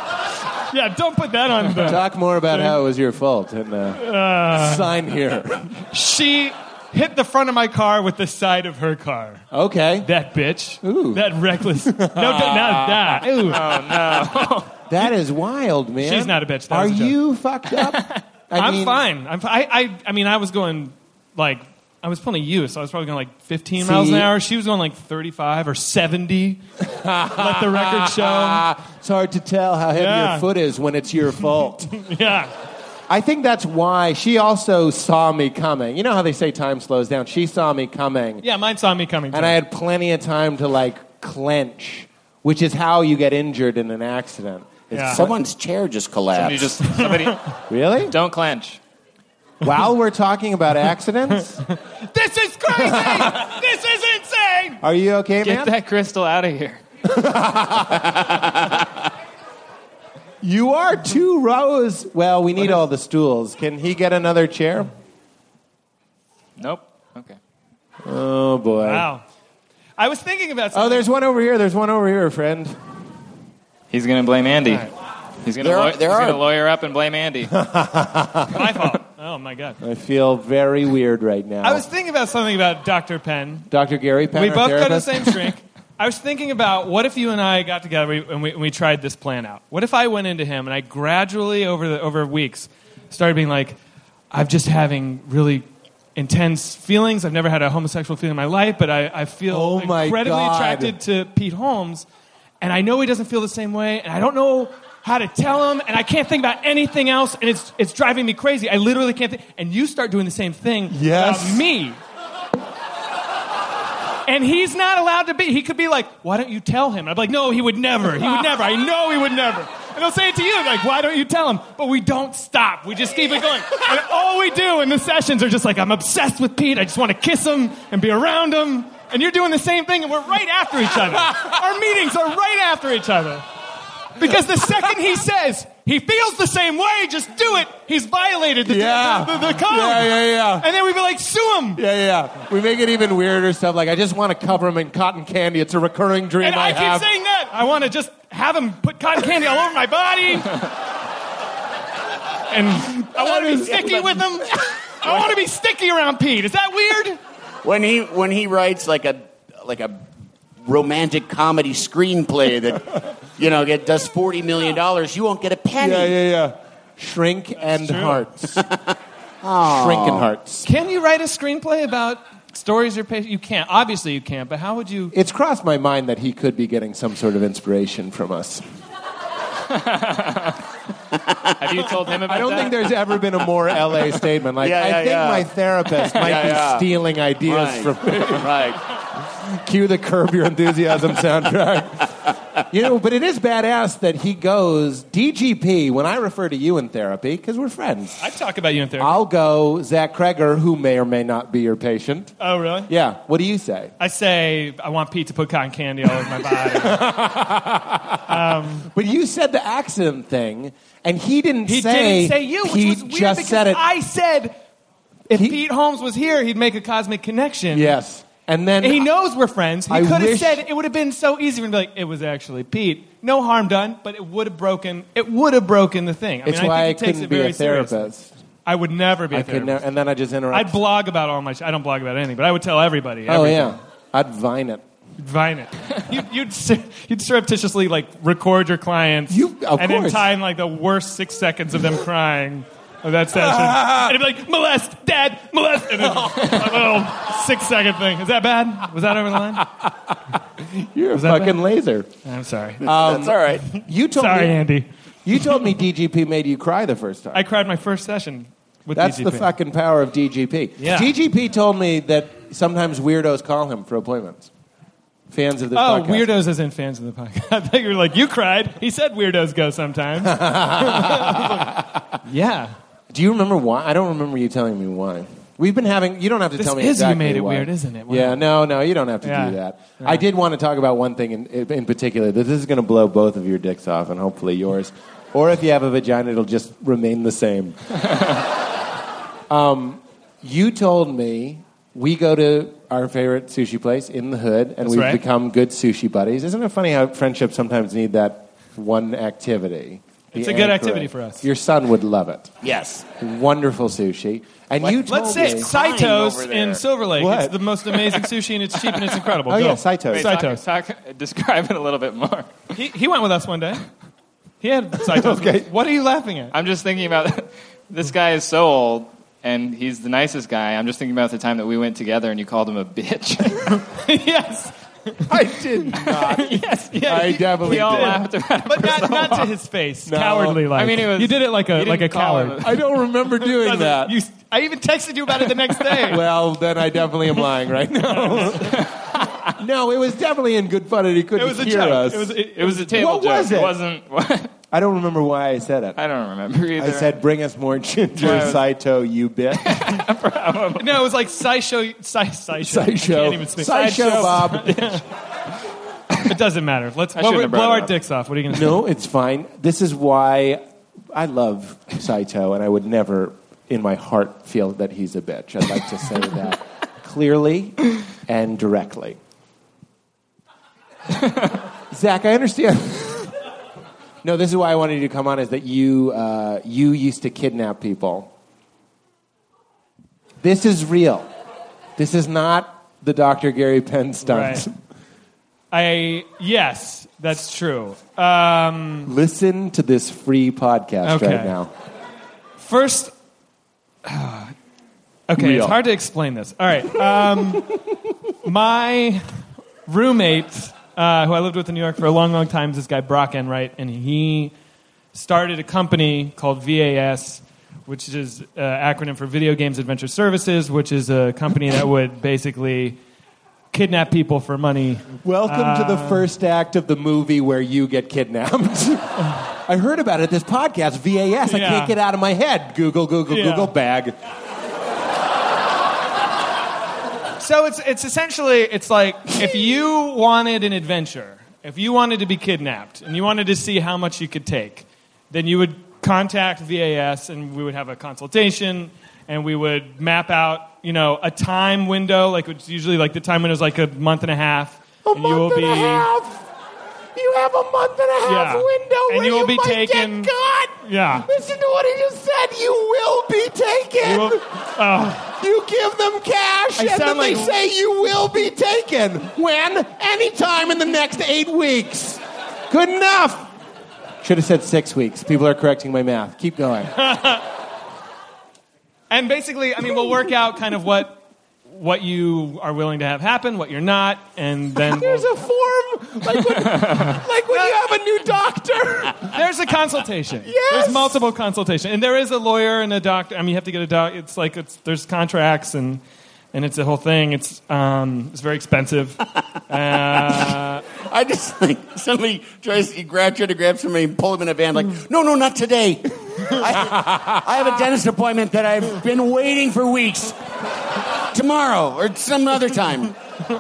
yeah, don't put that on the. Talk more about how it was your fault and uh, sign here. She hit the front of my car with the side of her car. Okay, That bitch. Ooh. Oh, That reckless. No, d- not that. Ooh. that is wild, man. She's not a bitch. That Are was a joke. you fucked up? I I'm mean, fine. I'm, fi- I, I, I mean, I was going like I was pulling a U, so I was probably going like 15 miles an See? hour. She was going like 35 or 70. Let the record show. It's hard to tell how heavy Yeah. your foot is when it's your fault. Yeah. I think that's why she also saw me coming. You know how they say time slows down. She saw me coming, Yeah, mine saw me coming. and I had plenty of time to like clench, which is how you get injured in an accident. It's Yeah. Someone's chair just collapsed. You just somebody Really? don't clench. While we're talking about accidents, This is crazy. this is insane. are you okay, man? Get that crystal out of here. You are two rows. Well, we need all the stools. Can he get another chair? Nope. Okay. Oh boy. Wow. I was thinking about Oh, something. there's one over here. There's one over here, friend. He's gonna blame Andy. He's gonna There are- law- there he's are- gonna lawyer up and blame Andy. my fault. Oh my god. I feel very weird right now. I was thinking about something about Dr. Penn. Dr. Gary Penn. we our both go to the therapist. same shrink. I was thinking about what if you and I got together and we, and we tried this plan out. What if I went into him and I gradually over the, over weeks started being like, I'm just having really intense feelings. I've never had a homosexual feeling in my life, but I, I feel Oh my incredibly God. attracted to Pete Holmes, and I know he doesn't feel the same way, and I don't know how to tell him, and I can't think about anything else, and it's it's driving me crazy. I literally can't think. And you start doing the same thing Yes. about me. And he's not allowed to be. He could be like, why don't you tell him? I'd be like, no, he would never. He would never. I know he would never. And he'll say it to you, like, why don't you tell him? But we don't stop. We just keep it going. And all we do in the sessions are just like, I'm obsessed with Pete. I just want to kiss him and be around him. And you're doing the same thing, and we're right after each other. Our meetings are right after each other. Because the second he says he feels the same way, just do it, he's violated the, Yeah. the, the, the code. Yeah, yeah, yeah. And then we'd be like, sue him. Yeah, yeah. We make it even weirder stuff. Like I just want to cover him in cotton candy. It's a recurring dream And I, keep have. saying that. I want to just have him put cotton candy all over my body. and I want to be sticky with him. I want to be sticky around Pete. Is that weird? when he when he writes like a like a romantic comedy screenplay that you know get does forty million dollars, you won't get a penny. yeah, yeah, yeah. Shrink and hearts. Shrink and hearts. Can you write a screenplay about stories or patients? You can't. Obviously, you can't. But how would you? It's crossed my mind that he could be getting some sort of inspiration from us. Have you told him about I don't that? think there's ever been a more LA statement. Like, Yeah, I yeah, think yeah. my therapist might Yeah, be yeah. stealing ideas Right. from me. right. Cue the Curb Your Enthusiasm soundtrack. You know, but it is badass that he goes DGP when I refer to you in therapy because we're friends. I talk about you in therapy. I'll go Zach Kreger, who may or may not be your patient. oh, really? Yeah. What do you say? I say I want Pete to put cotton candy all over my body. Um, But you said the accident thing, and he didn't He say. didn't say you, which he was weird just because said it. I said if He- Pete Holmes was here, he'd make a cosmic connection. yes, and then And he knows we're friends. He I could have wish- said it would have been so easy for him to be like, it was actually Pete. No harm done, but it would have broken. It would have broken the thing. I It's mean, I, why I think he takes couldn't it be very a therapist. seriously. I would never be a I could therapist. never, and then I just interrupt. I'd blog about all my. Sh- I don't blog about anything, but I would tell everybody. oh everything. yeah, I'd vine it. vine it. You, you'd sur- you'd surreptitiously like record your clients, You- of and then course. time like the worst six seconds of them crying of that session, and it'd be like molest, dad, molest, and then a little six second thing. Is that bad? Was that over the line? You're a that fucking laser. I'm sorry. That's all right. You told Um, sorry, me. Andy. You told me DGP made you cry the first time. I cried my first session with That's the DGP. fucking power of DGP. Yeah. DGP told me that sometimes weirdos call him for appointments. Fans of this Oh, podcast. weirdos as in fans of the podcast. I thought you were like, you cried. He said weirdos go sometimes. yeah. Do you remember why? I don't remember you telling me why. We've been having. You don't have to This tell me. is You exactly Made It why. Weird, isn't it? Wow. Yeah. No. No. You don't have to Yeah. do that. I did want to talk about one thing in, in particular. That this is going to blow both of your dicks off, and hopefully yours. Or if you have a vagina, it'll just remain the same. um, you told me we go to our favorite sushi place in the hood, and we've right. become good sushi buddies. Isn't it funny how friendships sometimes need that one activity? It's The a good anchor. activity for us. Your son would love it Yes. wonderful sushi. And you told Let's say me, Saito's over there. in Silver Lake. What? It's the most amazing sushi, and it's cheap and it's incredible. Oh, Go. yeah, Saito's. Wait, Talk- Saito's. talk- describe it a little bit more. He, he went with us one day. He had Saito's. What are you laughing at? I'm just thinking about this guy is so old and he's the nicest guy. I'm just thinking about the time that we went together and you called him a bitch. yes. I did not. Yes. Yeah. I he- definitely we all did. laughed about it. but not, not to his face. Cowardly like. I mean, it was- you did it like a you like a didn't call him coward. a- I don't remember doing that. You, I even texted you about it the next day. well, then I definitely am lying right now. no, it was definitely in good fun, and he couldn't it was a hear joke. us. It was, it, It was a table What joke. was it? wasn't. What? I don't remember why I said it. I don't remember either. I said, "Bring us more ginger, Why was- Saito, you bitch." No, it was like SciShow. Sci, SciShow. I Sideshow, can't even speak. sideshow, Bob. It doesn't matter. Let's blow, shouldn't have brought blow it our up. dicks off. What are you going to no, it's fine. This is why I love Saito, and I would never, in my heart, feel that he's a bitch. I'd like to say that clearly and directly. Zach, I understand. no, this is why I wanted you to come on. Is that you? Uh, you used to kidnap people. This is real. This is not the Dr. Gary Penn stunt. Right. I yes, that's true. Um, Listen to this free podcast Okay. right now. first, okay, Real. it's hard to explain this. All right, um, my roommate, uh, who I lived with in New York for a long, long time, is this guy Brock Enright, and he started a company called VAS, which is uh, acronym for Video Games Adventure Services, which is a company that would basically kidnap people for money. Welcome to Uh, the first act of the movie where you get kidnapped. I heard about it this podcast, VAS. I Yeah. can't get out of my head. Google, Google, Yeah. Google bag. So it's it's essentially it's like if you wanted an adventure, if you wanted to be kidnapped, and you wanted to see how much you could take, then you would contact VAS, and we would have a consultation, and we would map out you know a time window, like it's usually like the time window is like a month and a half, A and month you will and be a half. You have a month and a half Yeah. window And where you will be might taken- get caught. Yeah. Listen to what he just said. You will be taken. You You, will- uh, give them I cash, and then sound they like- say you will be taken. When? Anytime in the next eight weeks. Good enough. Should have said six weeks. People are correcting my math. Keep going. and basically, I mean, we'll work out kind of what. What you are willing to have happen, what you're not, and then There's we'll- a form, like when, like when you have a new doctor. There's a consultation. Yes! There's multiple consultation, and there is a lawyer and a doctor. I mean, you have to get a doc. It's like it's, there's contracts and and it's a whole thing. It's um, it's very expensive. Uh, I just think somebody tries to grab, try to grab somebody and pull him in a van, like, no, no, not today. I, I have a dentist appointment that I've been waiting for weeks. Tomorrow or some other time.